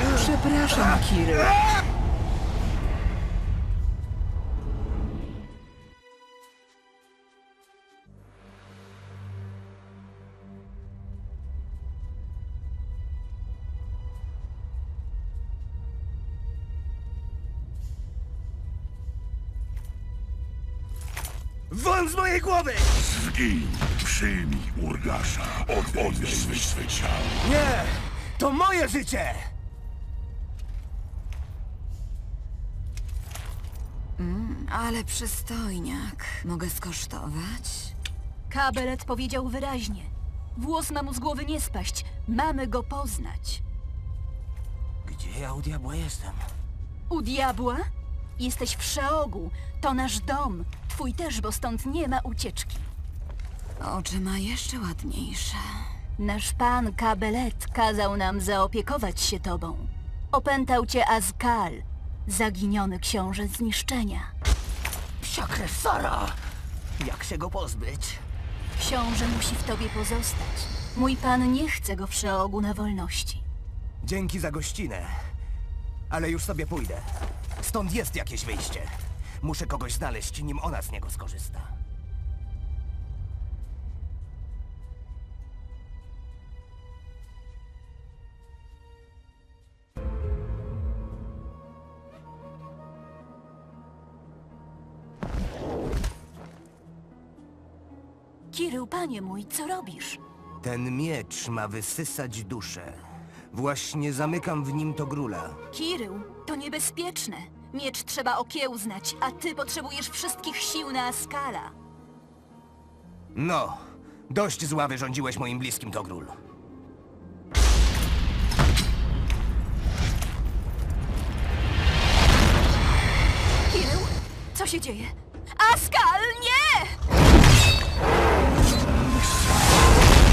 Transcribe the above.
Kiry. Won z mojej głowy! Zgin, przyjmij Urgasza, swe, swe ciało. Nie! To moje życie! Ale przystojniak. Mogę skosztować? Kabelet powiedział wyraźnie. Włos ma mu z głowy nie spaść. Mamy go poznać. Gdzie ja u diabła jestem? U diabła? Jesteś w Szaogu. To nasz dom. Twój też, bo stąd nie ma ucieczki. Oczy ma jeszcze ładniejsze. Nasz pan Kabelet kazał nam zaopiekować się tobą. Opętał cię Azkal, zaginiony książę zniszczenia. Psia krew Sara! Jak się go pozbyć? Książę musi w tobie pozostać. Mój pan nie chce go w Szaogu na wolności. Dzięki za gościnę. Ale już sobie pójdę. Stąd jest jakieś wyjście. Muszę kogoś znaleźć, nim ona z niego skorzysta. Kirył, panie mój, co robisz? Ten miecz ma wysysać duszę. Właśnie zamykam w nim to grula. Kirył, to niebezpieczne. Miecz trzeba okiełznać, a ty potrzebujesz wszystkich sił na Askala. No, dość zła wyrządziłeś moim bliskim to grul. Kirył, co się dzieje? Askal, nie!